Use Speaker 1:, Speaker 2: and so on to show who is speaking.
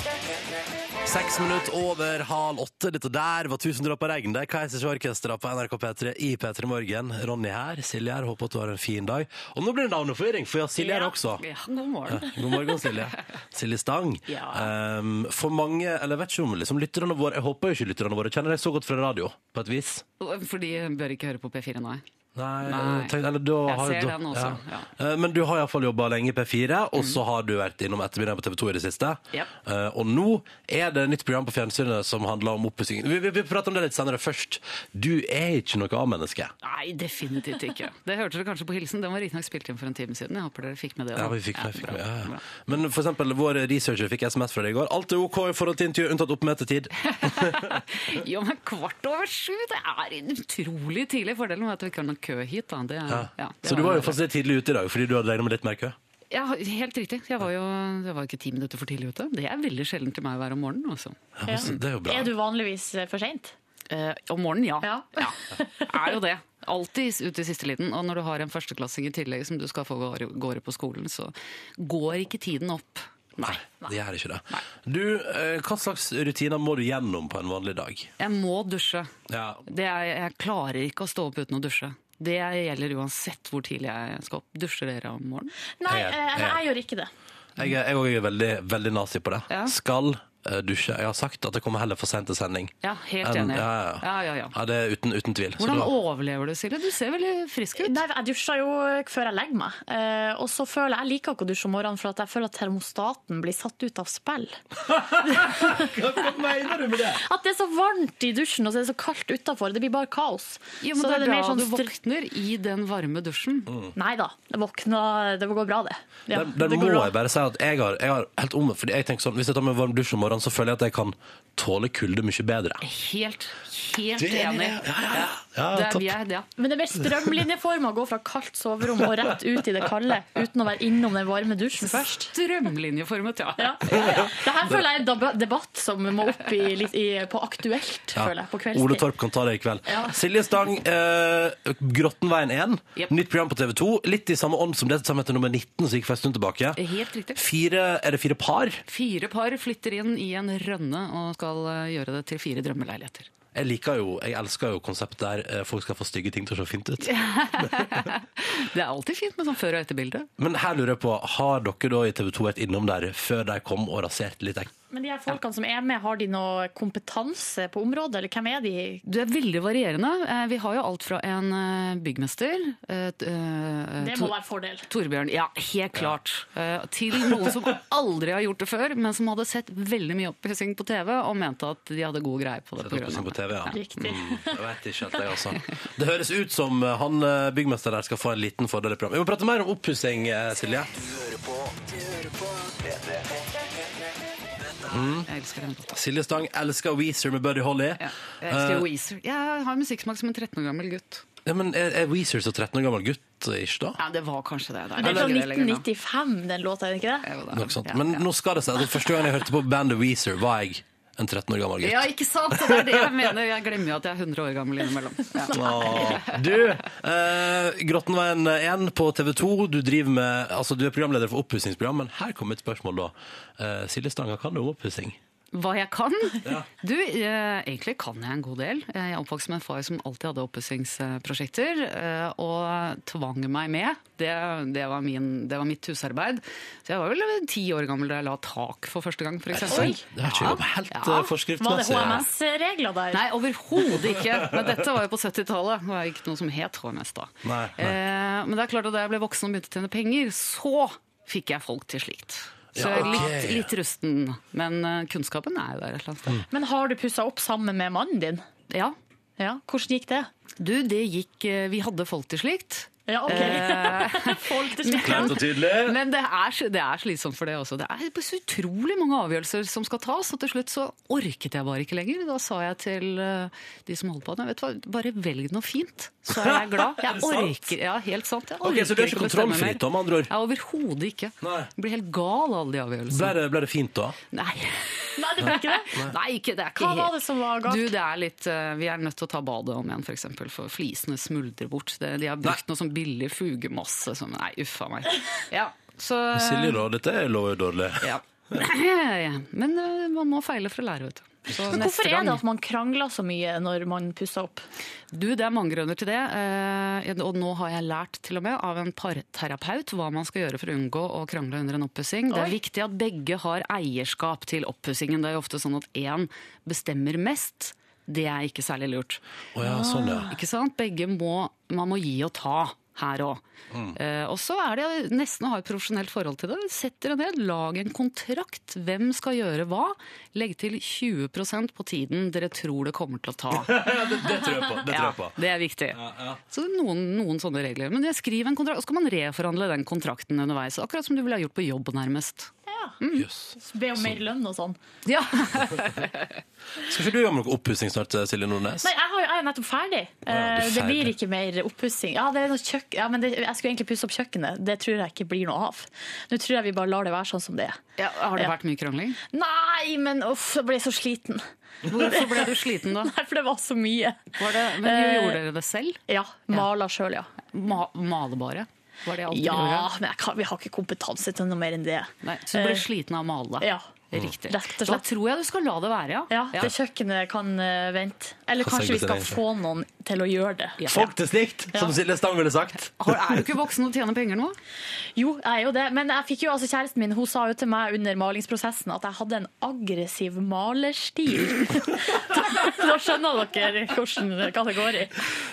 Speaker 1: Seks minutter over halv åtte. Dette der var 'Tusen dråper regn'. Det er Keisers Orkester på NRK P3 i P3 Morgen. Ronny her. Silje her. Håper at du har en fin dag. Og nå blir det navneforvirring, for vi har Silje her også.
Speaker 2: Ja, god morgen.
Speaker 1: God morgen, Silje. Silje Stang.
Speaker 2: Ja.
Speaker 1: Um, for mange, eller jeg vet ikke om liksom, lytterne våre Jeg håper jo ikke lytterne våre kjenner deg så godt fra radio, på et vis.
Speaker 3: Fordi hun bør ikke høre på P4 nå, jeg.
Speaker 1: Nei,
Speaker 3: Nei.
Speaker 1: tenk- eller da
Speaker 3: Jeg
Speaker 1: har-
Speaker 3: ser
Speaker 1: da-
Speaker 3: den også, Mhm.
Speaker 1: Eh, Men du har iallfall jobba lenge i P4, og så har du vært innom Ettermiddag på TV 2 i det siste.
Speaker 3: Yep.
Speaker 1: Eh, og nå er det nytt program på fjernsynet som handler om oppussing. Vi, vi, vi prater om det litt senere. Først, du er ikke noe A-menneske.
Speaker 3: Nei, definitivt ikke. Det hørte dere kanskje på hilsen. Den var riktignok spilt inn for en time siden. Jeg håper dere fikk med det.
Speaker 1: Ja,
Speaker 3: også.
Speaker 1: vi fikk med, fikk
Speaker 3: bra,
Speaker 1: med. Ja, ja.
Speaker 3: bra.
Speaker 1: Men for eksempel, vår researcher fikk SMS fra deg i går. Alt er OK i forhold til intervju, unntatt oppmøtetid.
Speaker 3: Jo, men kvart over sju, det er en utrolig tidlig fordel med at vi ikke har noen kø hit. Da. Det, er- ja, det
Speaker 1: så du var jo
Speaker 3: en-
Speaker 1: faktisk litt tidlig ute i dag, fordi du hadde regna med litt mer kø.
Speaker 3: Ja, helt riktig. Jeg var jo jeg var ikke ti minutter for tidlig ute. Det er veldig sjelden til meg å være om morgenen. Også.
Speaker 1: Ja, men så- Det er jo bra.
Speaker 2: Er du vanligvis eh, for seint?
Speaker 3: Eh, om morgenen, ja.
Speaker 2: Ja.
Speaker 3: Er jo det. Alltid ute i siste liten. Og når du har en førsteklassing i tillegg som du skal få gå- gårde på skolen, så går ikke tiden opp. Nei.
Speaker 1: Det gjør ikke det. Du, eh, hva slags rutiner må du gjennom på en vanlig dag?
Speaker 3: Jeg må dusje.
Speaker 1: Ja,
Speaker 3: Det er, jeg klarer ikke å stå opp uten å dusje. Det gjelder uansett hvor tidlig jeg skal opp. Dusjer dere om morgenen?
Speaker 2: Nei,
Speaker 1: Jeg er-
Speaker 2: eh,
Speaker 1: jeg er-
Speaker 2: jeg gjør ikke det.
Speaker 1: Jeg, er- jeg også er veldig, veldig nazi på det.
Speaker 3: Ja.
Speaker 1: Skal eh, dusje. Jeg har sagt at jeg kommer heller for sent til sending.
Speaker 3: Ja, helt
Speaker 1: Enn-
Speaker 3: enig.
Speaker 1: Ja, ja,
Speaker 3: Ja, ja, ja.
Speaker 1: Ja, det er uten, uten tvil. Så
Speaker 3: Hvordan
Speaker 1: da-
Speaker 3: overlever du, Silje? Du ser veldig frisk ut.
Speaker 2: Nei, jeg dusjer jo før jeg legger meg. Eh, og så føler jeg jeg liker ikke å dusje om morgenen, for at jeg føler at termostaten blir satt ut av spill.
Speaker 1: Hva mener du med det?
Speaker 2: At det er så varmt i dusjen, og så er det så kaldt utafor. Det blir bare kaos.
Speaker 3: Jo, men
Speaker 2: så
Speaker 3: det er
Speaker 2: det mer
Speaker 3: da
Speaker 4: sånn
Speaker 3: du
Speaker 2: str-
Speaker 3: våkner i den varme dusjen.
Speaker 2: Nei da, det våkner Det går bra, det. Ja,
Speaker 1: Der, der
Speaker 2: det
Speaker 1: må
Speaker 2: går bra.
Speaker 1: jeg bare si at jeg har, jeg har helt om, fordi jeg tenker sånn, Hvis jeg tar meg en varm dusj om morgenen, så føler jeg at jeg kan tåle kulde mye bedre.
Speaker 3: Helt, helt enig.
Speaker 1: Ja,
Speaker 3: Det er,
Speaker 1: topp.
Speaker 3: vi er, ja.
Speaker 2: Men det er mer strømlinjeforma å gå fra kaldt soverom og rett ut i det kalde, uten å være innom den varme dusjen først.
Speaker 3: Strømlinjeformet, ja.
Speaker 2: Ja. Det her føler jeg er en dab- debatt som må opp i, litt i, på aktuelt,
Speaker 1: Ja.
Speaker 2: føler jeg, på
Speaker 1: Ole
Speaker 2: kveldstid.
Speaker 1: Torp kan ta det i kveld.
Speaker 2: Ja.
Speaker 1: Silje Stang, eh, Grottenveien 1.
Speaker 3: Jep.
Speaker 1: Nytt program på TV 2. Litt i samme ånd som det som heter nummer 19, som gikk for en stund tilbake.
Speaker 3: Helt riktig.
Speaker 1: Fire, er det fire par?
Speaker 3: Fire par flytter inn i en rønne og skal eh, gjøre det til fire drømmeleiligheter.
Speaker 1: Jeg liker jo, jeg elsker jo konseptet der eh, folk skal få stygge ting til å se fint ut.
Speaker 3: Det er alltid fint med sånn før- og etterbilde.
Speaker 1: Men her lurer jeg på, har dere da i TV 2 vært innom der før de kom og raserte litt? ek-
Speaker 2: Men de her folkene som er med, har de noe kompetanse på området, eller hvem er de?
Speaker 3: Du er veldig varierende. Eh, Vi har jo alt fra en eh, byggmester eh, t- eh,
Speaker 2: Det
Speaker 3: Tor-
Speaker 2: må være fordel.
Speaker 3: Torbjørn, ja, helt klart. Eh, Til noen som aldri har gjort det før, men som hadde sett veldig mye oppussing på TV og mente at de hadde god greie på det.
Speaker 1: Sett opp
Speaker 3: programmet.
Speaker 1: sånn på TV, ja.
Speaker 2: Riktig.
Speaker 1: Mm, jeg vet ikke helt det, altså. Det høres ut som eh, han eh, byggmester der skal få en liten fordel i programmet. Vi må prate mer om oppussing, eh, Silje.
Speaker 3: Jeg elsker den låta.
Speaker 1: Silje Stang elsker Weezer med Buddy Holly.
Speaker 3: Ja, jeg elsker
Speaker 1: Eh,
Speaker 3: Weezer. Jeg har musikksmak som en 13 år gammel gutt.
Speaker 1: ja, men er, er Weezer så 13 år gammel gutt, eh, ikke da?
Speaker 3: Ja, det var kanskje det.
Speaker 2: Men det er fra 1995, den låta, er det ikke det?
Speaker 3: jo da.
Speaker 1: Noe sånt.
Speaker 3: Ja,
Speaker 1: Men
Speaker 3: ja.
Speaker 1: nå skal det seg. Altså, første gang jeg hørte på bandet Weezer, var jeg en 13 år gammel gutt.
Speaker 3: Ja, ikke sant? Det er det jeg mener. Jeg glemmer jo at jeg er 100 år gammel innimellom. Ja.
Speaker 1: Åh. Du, eh, Grottenveien 1 på TV 2. Du, driver med, altså, du er programleder for oppussingsprogram, men her kommer et spørsmål, da. Eh, Silje Stanga, kan du om oppussing?
Speaker 3: Hva jeg kan? Du, eh, egentlig kan jeg en god del. Eh, Jeg er oppvokst med en far som alltid hadde oppussingsprosjekter, eh, og tvang meg med. Det, det, var min, det var mitt husarbeid. Så jeg var vel ti år gammel da jeg la tak for første gang, for eksempel.
Speaker 1: sant? Det har ikke jobbet helt, eh, forskriftsmessig.
Speaker 2: Var det HMS-regler der?
Speaker 3: Nei, overhodet ikke. Men dette var jo på 70-tallet. Det var ikke noe som het HMS da.
Speaker 1: Nei, nei.
Speaker 3: Eh, men det er klart at da jeg ble voksen og begynte å tjene penger, så fikk jeg folk til slikt. Så
Speaker 2: Ja,
Speaker 3: jeg er litt,
Speaker 2: ok.
Speaker 3: litt rusten, men eh, kunnskapen er jo der et eller annet
Speaker 4: Mm.
Speaker 3: sted.
Speaker 2: Men har du pussa opp sammen med mannen din?
Speaker 3: Ja.
Speaker 2: Hvordan gikk det?
Speaker 3: Du, det gikk eh, Vi hadde folk til slikt.
Speaker 2: Ja, ok.
Speaker 3: Eh,
Speaker 2: Folk til
Speaker 3: men-
Speaker 2: slutt.
Speaker 3: Men det er, så- det er slitsomt for det også. Det er så utrolig mange avgjørelser som skal tas, og til slutt så orket jeg bare ikke lenger. Da sa jeg til eh, de som holdt på med vet du hva, bare velg noe fint, så er jeg glad.
Speaker 1: Er
Speaker 3: Jeg
Speaker 1: det sant?
Speaker 3: orker, ja, helt sant. Jeg
Speaker 1: Ok, så du er ikke
Speaker 3: orker å bestemme
Speaker 1: kontrollfri,
Speaker 3: mer.
Speaker 1: da, med andre ord?
Speaker 3: Ja, Overhodet ikke.
Speaker 1: Nei.
Speaker 3: Jeg blir helt gal av alle de avgjørelsene.
Speaker 1: Ble det, ble det fint da?
Speaker 3: Nei.
Speaker 2: Nei,
Speaker 1: det ble ikke det? Nei.
Speaker 3: Nei, ikke, det er ikke
Speaker 2: Hva var det som var galt?
Speaker 3: Du, det er litt, eh, vi er nødt til å ta badet om igjen, for eksempel, for flisene smuldrer bort. Det, de har brukt noe sånn billig fugemasse som Nei, uffa meg. Ja, så
Speaker 1: Silje, da. Dette lover jo dårlig.
Speaker 3: Men eh, man må feile for å lære, vet du. Så
Speaker 2: Men
Speaker 3: neste
Speaker 2: hvorfor er
Speaker 3: gang-
Speaker 2: det at man krangler så mye når man pusser opp?
Speaker 3: Du, det er mange grunner til det. eh, Og nå har jeg lært til og med av en parterapeut hva man skal gjøre for å unngå å krangle under en oppussing. Det er
Speaker 2: Oi.
Speaker 3: viktig at begge har eierskap til oppussingen. Det er jo ofte sånn at én bestemmer mest. Det er ikke særlig lurt.
Speaker 1: Å ja, sånn, ja.
Speaker 3: Ikke sant? Begge må, man må gi og ta her òg. og så er det nesten å ha et profesjonelt forhold til det. Sett dere ned, lag en kontrakt. Hvem skal gjøre hva? Legg til 20 på tiden dere tror det kommer til å ta. Ah.
Speaker 1: Det tror jeg på. Det tror jeg på.
Speaker 3: Det er viktig. Så noen, noen sånne regler. Men jeg skriver en kontrakt, og så kan man reforhandle den kontrakten underveis. Akkurat som du ville ha gjort på jobb, nærmest. Mm.
Speaker 2: Be Mm. om mer lønn og sånn.
Speaker 3: Ja.
Speaker 1: Skal ikke du gjøre noe oppussing snart, Silje Nordnes?
Speaker 2: Nei, jeg, har, jeg er nettopp ferdig.
Speaker 1: Å ja, du er
Speaker 2: Eh, det blir
Speaker 1: ferdig.
Speaker 2: ikke mer oppussing. Ja, det er noe kjøkken. Ja, men det, jeg skulle egentlig pusse opp kjøkkenet. Det tror jeg ikke blir noe av. Nå tror jeg vi bare lar det være sånn som det er.
Speaker 3: Har det vært mye krangling?
Speaker 2: Nei, men uff, jeg ble så sliten.
Speaker 3: Hvorfor ble du sliten da?
Speaker 2: Nei, for det var så mye.
Speaker 3: Var det, men gjorde dere det selv?
Speaker 2: Ja, mala sjøl, ja.
Speaker 3: Ma male bare? Var det alt
Speaker 2: Ja,
Speaker 3: dere gjorde?
Speaker 2: men jeg kan, vi har ikke kompetanse til noe mer enn det.
Speaker 3: Nei, så du ble
Speaker 2: Eh,
Speaker 3: sliten av å male?
Speaker 2: Ja.
Speaker 3: Riktig.
Speaker 2: Rett og
Speaker 3: Da
Speaker 2: slett.
Speaker 3: tror jeg du skal la det være, ja.
Speaker 2: Ja, det kjøkkenet kan eh, vente. Eller
Speaker 1: Hva sier
Speaker 2: kanskje vi
Speaker 1: du til
Speaker 2: skal
Speaker 1: det, egentlig?
Speaker 2: få noen til å gjøre det.
Speaker 1: Folk til slikt, som Silje Stang ville sagt.
Speaker 3: Har- Er du ikke voksen og tjener penger nå?
Speaker 2: Jo, jeg er jo det. Men jeg fikk jo, altså, kjæresten min hun sa jo til meg under malingsprosessen at jeg hadde en aggressiv malerstil. da skjønner dere hvordan, hva det går i.